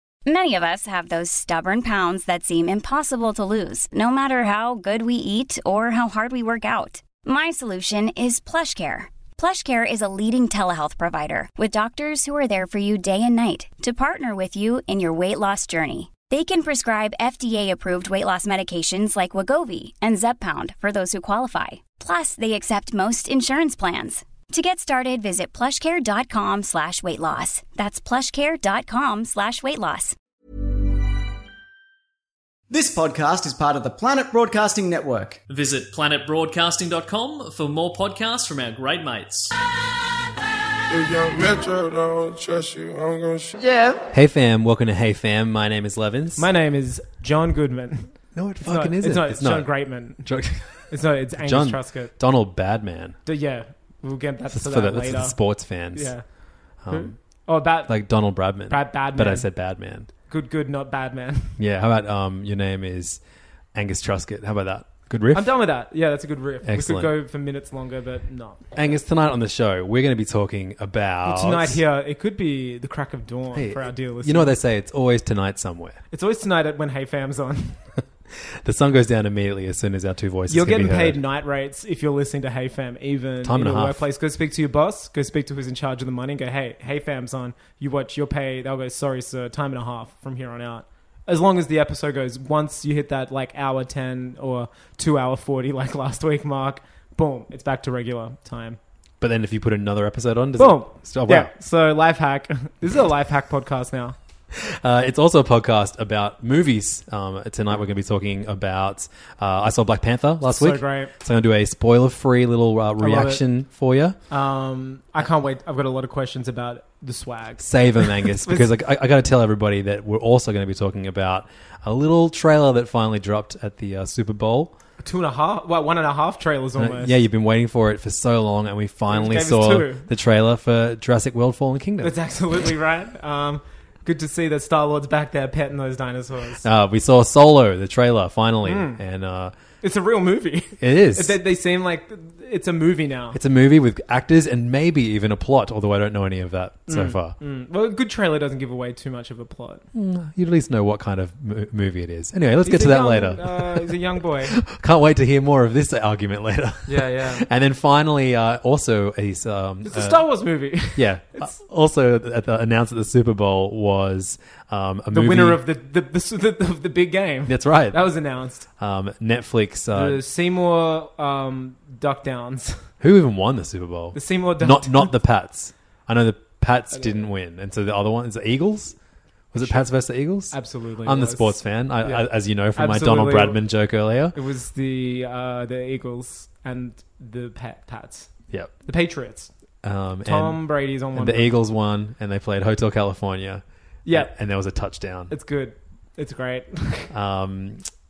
Many of us have those stubborn pounds that seem impossible to lose, no matter how good we eat or how hard we work out. My solution is PlushCare. PlushCare is a leading telehealth provider with doctors who are there for you day and night to partner with you in your weight loss journey. They can prescribe FDA-approved weight loss medications like Wagovi and Zepbound for those who qualify. Plus, they accept most insurance plans. To get started, visit plushcare.com slash weight loss. That's plushcare.com slash weight loss. This podcast is part of the Planet Broadcasting Network. Visit planetbroadcasting.com for more podcasts from our great mates. If young Metro don't trust you, I'm gonna shoot. Hey fam, welcome to Hey Fam. My name is Levins. My name is John Goodman. no, it It's not- fucking isn't. It's not. It's, John Greatman. John, It's not. It's Angus John Truscott. Donald Badman. D- yeah, we'll get that That's to for that the, that's later. the sports fans. Yeah. Um, Oh, that like like Donald Bradman. Brad Badman. But I said Badman. good, good, not bad, man. Yeah. How about um, your name is Angus Truscott? How about that? Good riff. I'm done with that. Yeah, that's a good riff. Excellent. We could go for minutes longer, but no. Angus, tonight on the show, we're going to be talking about Well, tonight here, it could be the crack of dawn Oh, Hey, for our dear listeners. you know what they say? It's always tonight somewhere. it's always tonight at when Hey Fam's on. The sun goes down immediately as soon as our two voices. You're can be getting paid heard. night rates if you're listening to Hey Fam, even Time in and a your half. workplace. Go speak to your boss. Go speak to who's in charge of the money. And go, hey, Hey Fam's on. You watch your pay. They'll go, sorry, sir, time and a half from here on out. As long as the episode goes, once you hit that like hour ten or two hour forty, like last week mark, boom, it's back to regular time. But then if you put another episode on, does Boom. It stop? yeah. So life hack. this is a life hack podcast now. Uh, it's also a podcast about movies. Um, tonight we're going to be talking about. Uh, I saw Black Panther last So week. great. So I'm going to do a spoiler-free little uh, reaction for you. Um, I can't wait. I've got a lot of questions about the swag. Save them, Angus, because I, I got to tell everybody that we're also going to be talking about a little trailer that finally dropped at the uh, Super Bowl. Two and a half, well, one and a half trailers And, uh, almost. yeah, you've been waiting for it for so long, and we finally Gave us saw two. the trailer for Jurassic World: Fallen Kingdom. That's absolutely right. Um, good to see that Star Lord's back there petting those dinosaurs. uh, we saw Solo, the trailer, finally, Hmm. and uh, It's a real movie. it is. They, they seem like it's a movie now. It's a movie with actors and maybe even a plot, although I don't know any of that so far. Mm. Well, a good trailer doesn't give away too much of a plot. You'd at least know what kind of mo- movie it is. Anyway, let's He's get to a that young- later. Uh, he's a young boy. Can't wait to hear more of this argument later. Yeah, yeah. and then finally, uh, also, he's. Um, It's a uh, Star Wars movie. yeah. Uh, also, at the, announced at the Super Bowl was um, a the movie. winner of the the, the, the, the big game. That's right. That was announced. um, Netflix. Uh, the Seymour um, Duck Downs. who even won the Super Bowl? The Seymour Duck not not the Pats. I know the Pats didn't win, and so the other one is the Eagles. Was it Pats versus the Eagles? Absolutely I'm was. the sports fan, I, Yeah. I, as you know from my Donald Absolutely. Bradman joke earlier. It was the uh, the Eagles and the Pat, Pats. Yep. The Patriots. Um, Tom Brady's on and, one. and the of them. Eagles won, and they played Hotel California. Yeah. and there was a touchdown. It's good. It's great. Um,